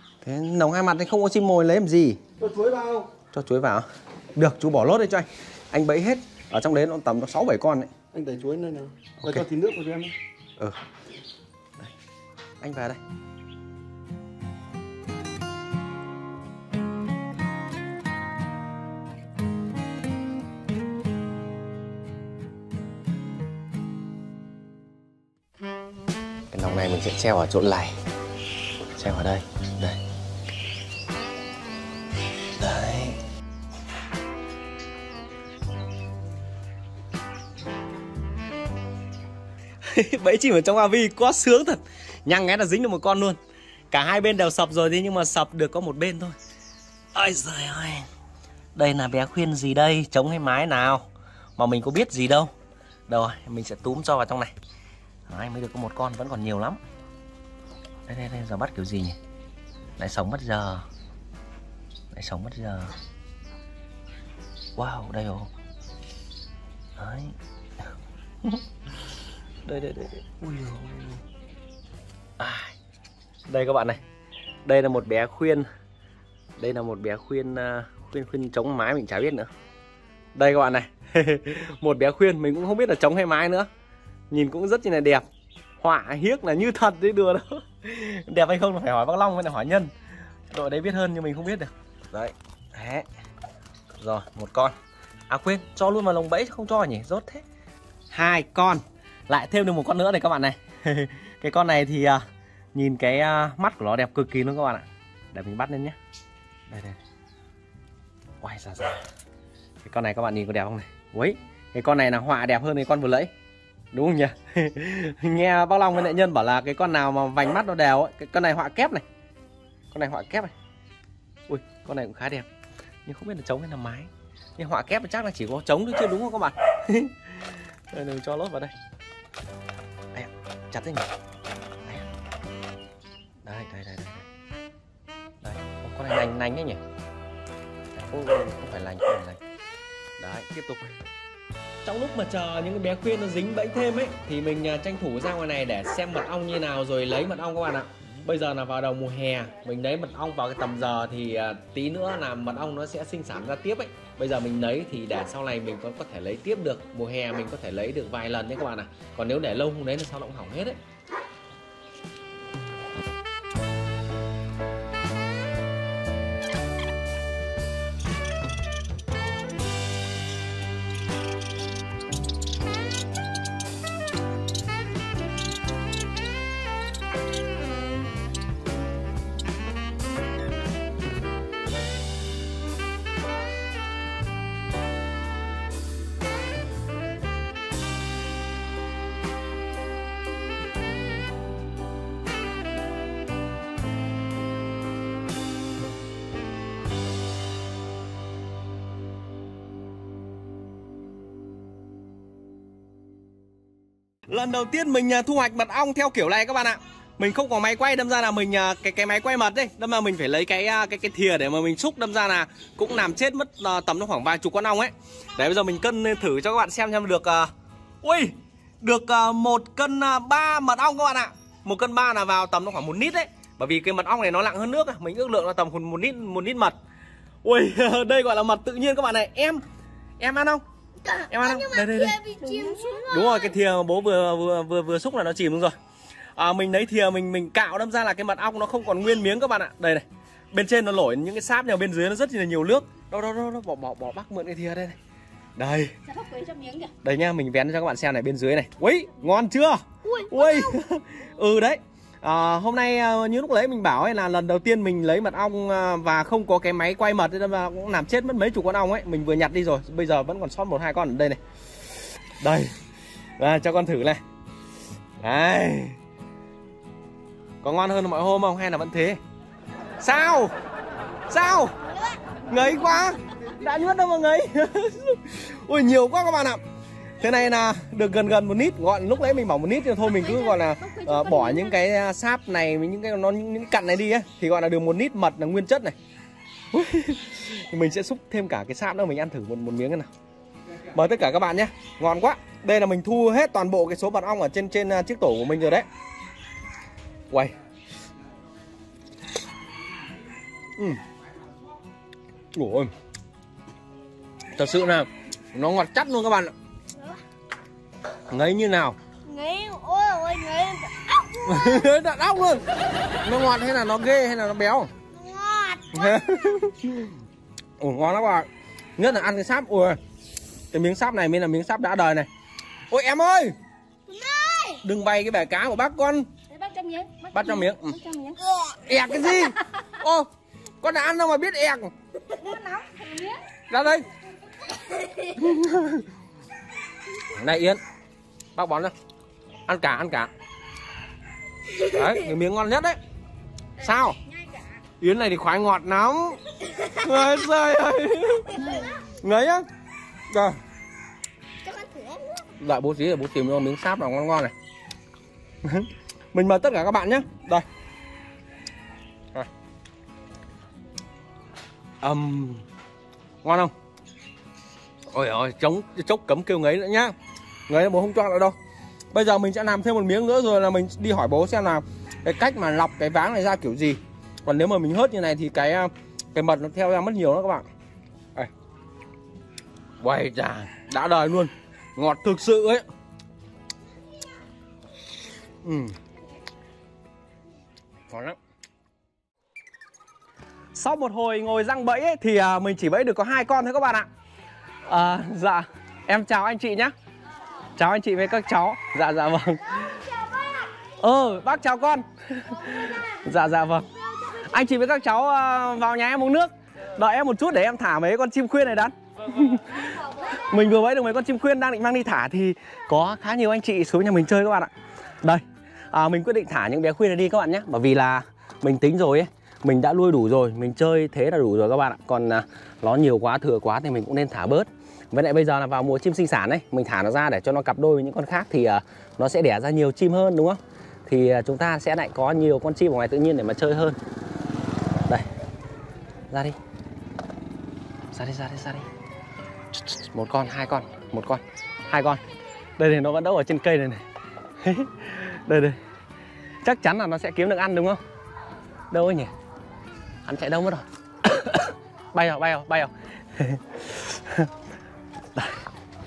Thế nồng hai mặt thì không có chim mồi lấy làm gì? Cho chuối vào. Cho chuối vào. Được chú bỏ lốt đây cho anh. Anh bẫy hết. Ở trong đấy nó tầm nó sáu bảy con đấy anh đẩy chuối lên nào. Và Ok. cho tí nước vào cho em ừ anh vào đây. Cái nòng này mình sẽ treo ở chỗ này. Treo ở đây. Đây. Đấy. Bẫy chim ở trong avi quá sướng thật nhăng nghe là dính được một con luôn. Cả hai bên đều sập rồi thế nhưng mà sập được có một bên thôi. Ôi giời ơi. Đây là bé khuyên gì đây? Chống hay mái nào? Mà mình có biết gì đâu. Đâu rồi mình sẽ túm cho vào trong này. Đấy, mới được có một con vẫn còn nhiều lắm. Đây đây đây giờ bắt kiểu gì nhỉ? Lại sống mất giờ. Lại sống mất giờ. Wow đây rồi. Đấy. Đây đây đây, đây. Ui dồi ôi à, đây các bạn này. Đây là một bé khuyên. Đây là một bé khuyên à, khuyên khuyên chống mái mình chả biết nữa. Đây các bạn này. Một bé khuyên mình cũng không biết là chống hay mái nữa. Nhìn cũng rất là đẹp. Họa hiếc là như thật đấy đùa đó, đẹp hay không phải hỏi bác long hay là hỏi nhân. Đội đấy biết hơn nhưng mình không biết được. Đấy. Đấy. rồi một con. À quên cho luôn vào lồng bẫy không cho nhỉ? Rốt thế. Hai con. Lại thêm được một con nữa này các bạn này. cái con này thì uh, nhìn cái uh, mắt của nó đẹp cực kỳ luôn các bạn ạ. Để mình bắt lên nhé. Đây đây. Quay ra ra cái con này các bạn nhìn có đẹp không này? Uấy cái con này là họa đẹp hơn cái con vừa lấy, đúng không nhỉ? Nghe bác long với đại nhân bảo là cái con nào mà vành mắt nó đều ấy cái con này họa kép này. Con này họa kép này. Ui con này cũng khá đẹp. Nhưng không biết là trống hay là mái. Nhưng họa kép chắc là chỉ có trống thôi chứ đúng không các bạn? Đây đừng cho lốt vào đây. Chặt thế nhỉ? Đây đây đây đây đây. Con này lành lành đấy nhỉ? Ô, không phải lành không phải lành. Đấy tiếp tục. Trong lúc mà chờ những cái bé khuyên nó dính bẫy thêm ấy thì mình à, tranh thủ ra ngoài này để xem mật ong như nào rồi lấy mật ong các bạn ạ. Bây giờ là vào đầu mùa hè mình lấy mật ong vào cái tầm giờ thì à, tí nữa là mật ong nó sẽ sinh sản ra tiếp ấy. Bây giờ mình lấy thì để sau này mình có có thể lấy tiếp được. Mùa hè mình có thể lấy được vài lần đấy các bạn ạ. Còn nếu để lâu không lấy thì sau nó cũng hỏng hết đấy. Lần đầu tiên mình à, thu hoạch mật ong theo kiểu này các bạn ạ. Mình không có máy quay đâm ra là mình à, cái cái máy quay mật đấy, đâm ra mình phải lấy cái à, cái cái thìa để mà mình xúc đâm ra là cũng làm chết mất tầm nó khoảng vài chục con ong ấy. Đấy bây giờ mình cân thử cho các bạn xem xem được uh, ui, được uh, một cân uh, ba mật ong các bạn ạ. Một cân ba là vào tầm nó khoảng một lít đấy. Bởi vì cái mật ong này nó nặng hơn nước, mình ước lượng là tầm khoảng một lít một lít mật. Ui, đây gọi là mật tự nhiên các bạn này. Em em ăn không? Em ăn không? Đây đây đây. Đúng rồi, cái thìa mà bố vừa vừa vừa vừa xúc là nó chìm luôn rồi. À, mình lấy thìa mình mình cạo đâm ra là cái mật ong nó không còn nguyên miếng các bạn ạ. Đây này. Bên trên nó nổi những cái sáp nhưng mà bên dưới nó rất là nhiều nước. Đâu đâu đâu, đâu bỏ bỏ bỏ bác mượn cái thìa đây này. Đây. Đây nhá, mình vén cho các bạn xem này bên dưới này. Ui, ngon chưa? Ui. ừ đấy. À, hôm nay à, như lúc lấy mình bảo ấy là lần đầu tiên mình lấy mật ong à, và không có cái máy quay mật nên là cũng làm chết mất mấy chục con ong ấy. Mình vừa nhặt đi rồi bây giờ vẫn còn sót một hai con ở đây này. Đây à, cho con thử này. Đây. Có ngon hơn mọi hôm không hay là vẫn thế? Sao? Sao? Ngấy quá. Đã nhớt đâu mà ngấy. Ui nhiều quá các bạn ạ thế này là được gần gần một lít gọi lúc nãy mình bảo một lít nhưng thôi mình cứ gọi là ờ, bỏ những cái sáp này với những cái nó những, những cặn này đi ấy thì gọi là được một lít mật là nguyên chất này. Thì mình sẽ xúc thêm cả cái sáp nữa mình ăn thử một một miếng nào. Mời tất cả các bạn nhé ngon quá. Đây là mình thu hết toàn bộ cái số mật ong ở trên trên chiếc tổ của mình rồi đấy. Quay ừ. Ủa Thật sự là Nó ngọt chắc luôn các bạn ạ Ngấy như nào? Nghĩ, ôi ôi, nghĩ Đã đau luôn. Nó ngọt hay là nó ghê hay là nó béo? Ngọt. Ủa ngon lắm bạn Nhất là ăn cái sáp Ui Cái miếng sáp này mới là miếng sáp đã đời này. Ôi em ơi! Đừng bay cái bẻ cá của bác con. Bắt cho miếng Bắt cho miếng bắt cho miếng. Ẹc cái gì? Ô Con đã ăn đâu mà biết ẹc Ra đây. Này Yến Bác bón ra Ăn cả ăn cả. Đấy cái miếng ngon nhất đấy. Sao? Yến này thì khoái ngọt lắm. Người trời ơi. Ngấy á. Rồi. Cho. Đợi bố tí để bố tìm cho miếng sáp nào ngon ngon này. Mình mời tất cả các bạn nhé. Đây. Ầm um, Ngon không? Ôi ôi, chống chốc cấm kêu ngấy nữa nhá người bố không cho nữa đâu. Bây giờ mình sẽ làm thêm một miếng nữa rồi là mình đi hỏi bố xem là Cái cách mà lọc cái váng này ra kiểu gì. Còn nếu mà mình hớt như này thì cái à, cái mật nó theo ra mất nhiều đó các bạn. Đây. Quay chà, đã đời luôn. Ngọt thực sự ấy. Ừ. Ngon lắm. Sau một hồi ngồi răng bẫy ấy, thì à, mình chỉ bẫy được có hai con thôi các bạn ạ. À, Dạ. Em chào anh chị nhé Chào anh chị với các cháu. Dạ dạ vâng. Ờ bác chào con. Dạ dạ vâng. Anh chị với các cháu à, vào nhà em uống nước. Đợi em một chút để em thả mấy con chim khuyên này đã. Mình vừa bẫy được mấy con chim khuyên đang định mang đi thả Thì có khá nhiều anh chị xuống nhà mình chơi các bạn ạ. Đây à, Mình quyết định thả những bé khuyên này đi các bạn nhé. Bởi vì là mình tính rồi ấy Mình đã nuôi đủ rồi Mình chơi thế là đủ rồi các bạn ạ. Còn à, nó nhiều quá thừa quá thì mình cũng nên thả bớt. Với lại bây giờ là vào mùa chim sinh sản đấy Mình thả nó ra để cho nó cặp đôi với những con khác Thì à, nó sẽ đẻ ra nhiều chim hơn đúng không? Thì à, chúng ta sẽ lại có nhiều con chim ở ngoài tự nhiên để mà chơi hơn. Đây Ra đi. Ra đi ra đi ra đi. Một con, hai con, một con, hai con. Đây này nó vẫn đậu ở trên cây này này. Đây đây. Chắc chắn là nó sẽ kiếm được ăn đúng không? Đâu ấy nhỉ? Ăn chạy đâu mất rồi? Bay vào, bay vào, bay vào. Đây.